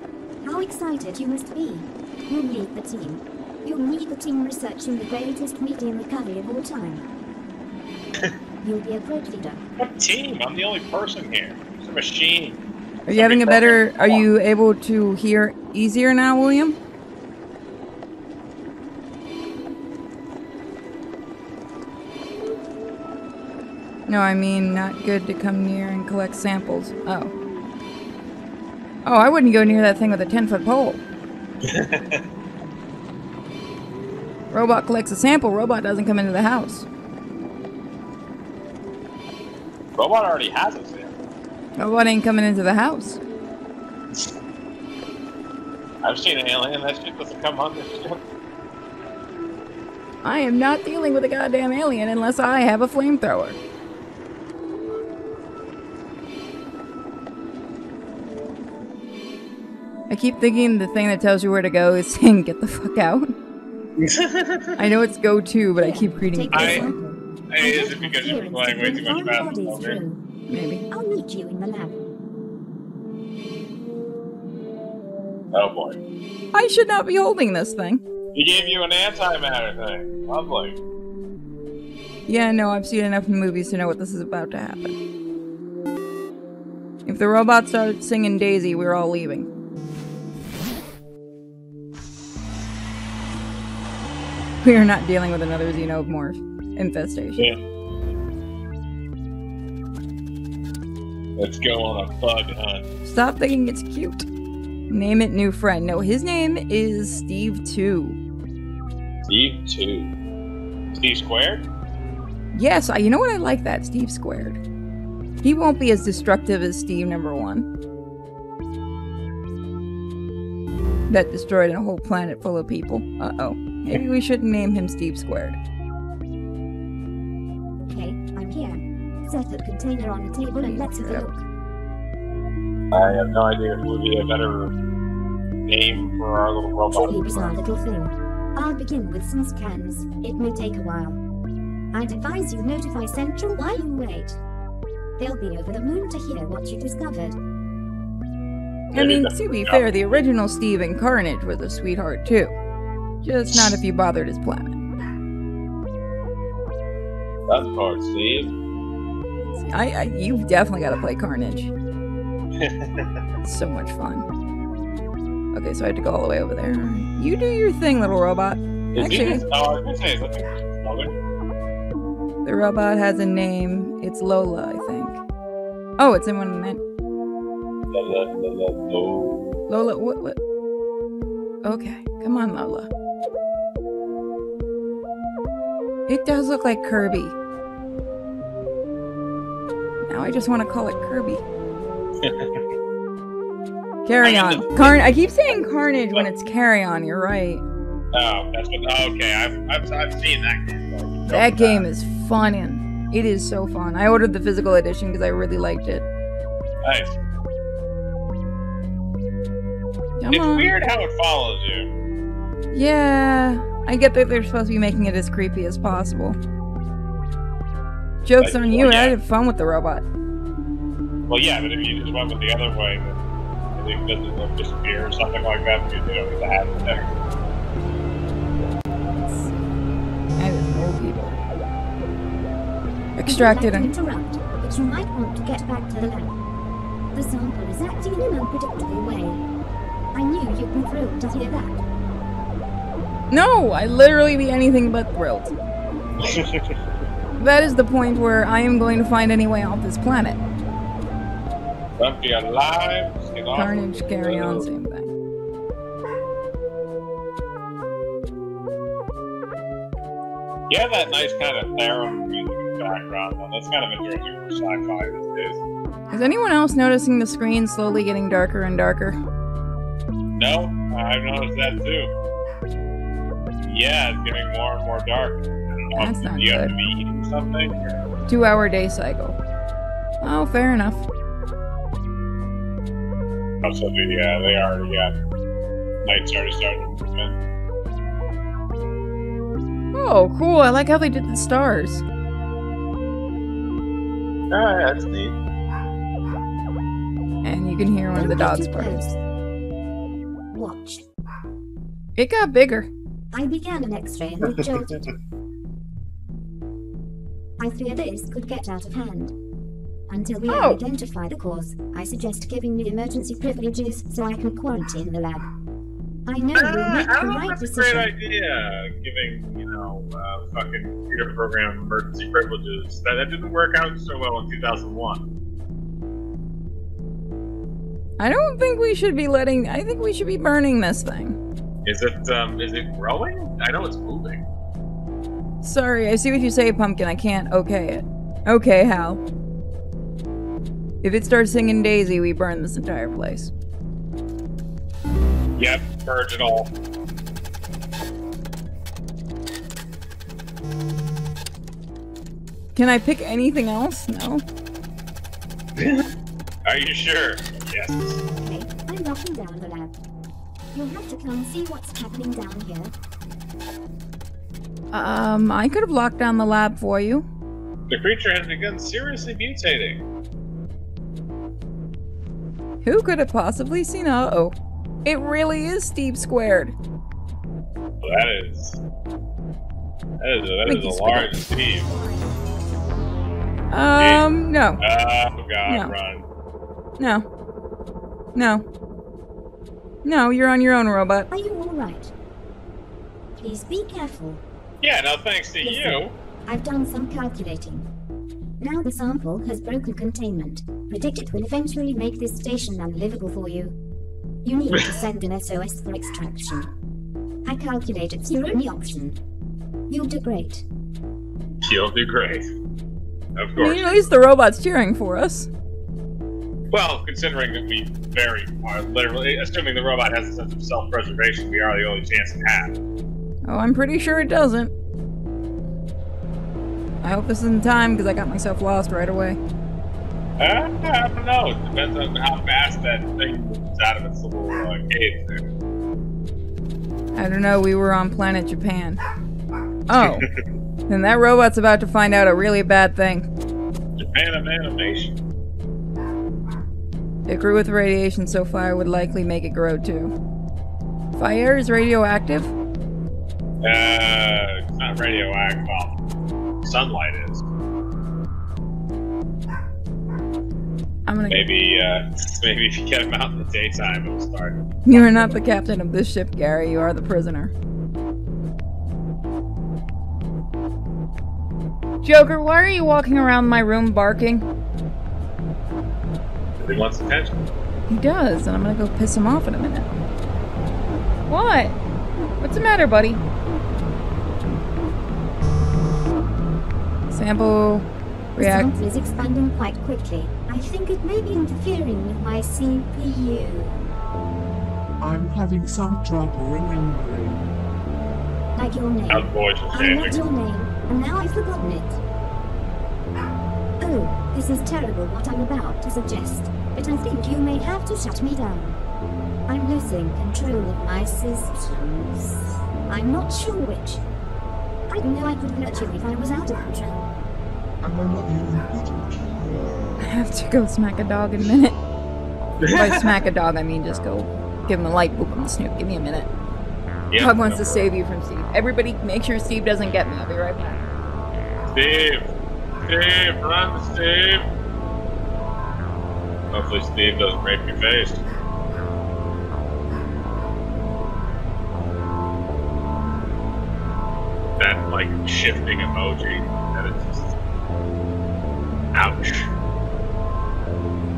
How excited you must be. You lead the team. You lead the team researching the greatest medium recovery of all time. You'll be a great leader. What team? I'm the only person here. It's a machine. Are you having a better? Are you able to hear easier now, William? No, I mean not good to come near and collect samples. Oh. Oh, I wouldn't go near that thing with a 10 foot pole. Robot collects a sample, robot doesn't come into the house. Robot already has us here. Robot ain't coming into the house. I've seen an alien. That shit doesn't come on this ship. I am not dealing with a goddamn alien unless I have a flamethrower. I keep thinking the thing that tells you where to go is saying get the fuck out. I know it's go to, but I keep reading Take it. this I- sample. Hey, is it because you've been playing way too much Find basketball? bodies here? through. Maybe. I'll meet you in the lab. Oh boy. I should not be holding this thing. He gave you an antimatter thing. Lovely. Yeah, no, I've seen enough movies to know what this is about to happen. If the robots start singing Daisy, we're all leaving. We are not dealing with another xenomorph infestation. Yeah. Let's go on a bug hunt. Stop thinking it's cute. Name it new friend. No, his name is Steve 2. Steve two. Steve squared. Yes, I, you know what? I like that. Steve squared. He won't be as destructive as Steve number one. That destroyed a whole planet full of people. Uh oh. Maybe we shouldn't name him Steve squared. Okay, I'm here. Set the container on the table and let's have a look. I have no idea if would be a better name for our little robot. Truly bizarre little thing. I'll begin with some scans. It may take a while. I'd advise you notify Central while you wait. They'll be over the moon to hear what you discovered. I mean, to be fair, the original Steve and Carnage were a sweetheart too. Just not if you bothered his planet. That part, Steve. I, I you've definitely got to play Carnage. It's so much fun. Okay, so I have to go all the way over there. You do your thing, little robot. Is Actually, just- oh, I was gonna say, is the robot has a name. It's Lola, I think. Oh, it's in one of the La, la, la, la. Lola. What? What? Okay, come on, Lola. It does look like Kirby. Now I just want to call it Kirby. carry on. Carn. I keep saying Carnage when it's Carry On. You're right. Oh, that's what. Oh, okay, I've, I've, I've seen that game. before. That game is fun and it is so fun. I ordered the physical edition because I really liked it. Nice. Come It's on. weird how it follows you. Yeah, I get that they're supposed to be making it as creepy as possible. Joke's Like, on you. well, I had fun with the robot. Well, yeah, but if you just went with the other way, then I think it doesn't like, disappear or something like that because they don't get to have there. I just old people. Extracted and to interrupt, but you might want to get back to the lab. The sample is acting in an unpredictable way. I knew you'd be thrilled to hear that. No, I'd literally be anything but thrilled. That is the point where I am going to find any way off this planet. Don't be alive. off Carnage, carry on, same thing. You have that nice kind of theremin music background, though. That's kind of interesting for sci-fi these days. Is anyone else noticing the screen slowly getting darker and darker? No, I've noticed that too. Yeah, it's getting more and more dark. I don't know That's if not you have to good. be eating something. Two hour day cycle. Oh, fair enough. Oh, yeah, they already got night's already starting to move. Oh, cool. I like how they did the stars. Ah, that's neat. And you can hear one of the Don't dogs get bark. close. Watch. It got bigger. I began an X-ray and it jolted. I fear this could get out of hand. Until we Oh. identify the cause, I suggest giving me emergency privileges so I can quarantine the lab. I know you'll Ah, make I the don't know if right that's a great idea, giving, you know, uh, fucking computer program emergency privileges. That, that didn't work out so well in 2001. I don't think we should be letting. I think we should be burning this thing. Is it, um, is it growing? I know it's moving. Sorry, I see what you say, Pumpkin. I can't okay it. Okay, Hal. If it starts singing Daisy, we burn this entire place. Yep, purge it all. Can I pick anything else? No. Are you sure? Yes. Okay, I'm locking down the lab. You'll have to come see what's happening down here. Um, I could have locked down the lab for you. The creature has begun seriously mutating. Who could have possibly seen? Uh oh. It really is Steve squared. Well, that is. That is, that Thank a Squidward. large Steve. Um, no. Oh, God, No. run. No. No. No, you're on your own, robot. Are you alright? Please be careful. Yeah, no thanks to you. I've done some calculating. Now the sample has broken containment. Predict it will eventually make this station unlivable for you. You need to send an SOS for extraction. I calculate it's your only option. You'll do great. You'll do great. Of I course. mean, at least the robot's cheering for us. Well, considering that we very are literally, assuming the robot has a sense of self-preservation, we are the only chance it has. Oh, I'm pretty sure it doesn't. I hope this isn't time because I got myself lost right away. Uh, I don't know. It depends on how fast that thing moves out of its little uh, cage there. I don't know, we were on planet Japan. Oh. then that robot's about to find out a really bad thing. Japan of animation. It grew with radiation, so fire would likely make it grow too. Fire is radioactive? Uh, it's not radioactive. Well, sunlight is. I'm gonna. Maybe, uh, maybe if you get him out in the daytime, it'll start. You are not the captain of this ship, Gary. You are the prisoner. Joker, why are you walking around my room barking? He wants attention. He does, and I'm gonna go piss him off in a minute. What? What's the matter, buddy? Sample The react. sample is expanding quite quickly. I think it may be interfering with my CPU. I'm having some trouble remembering. Like your name. How the voice is I want changing. your name, and now I've forgotten it. Oh, this is terrible what I'm about to suggest, but I think you may have to shut me down. I'm losing control of my systems. I'm not sure which. I know I could hurt you if I was out of control. Am I not even important? I have to go smack a dog in a minute. By smack a dog, I mean just go give him a light boop on the snoop. Give me a minute. Yep, Dog wants no to save you from Steve. Everybody, make sure Steve doesn't get me. I'll be right back. Steve! Steve, run, Steve! Hopefully Steve doesn't rape your face. That, like, shifting emoji. That is just... Ouch.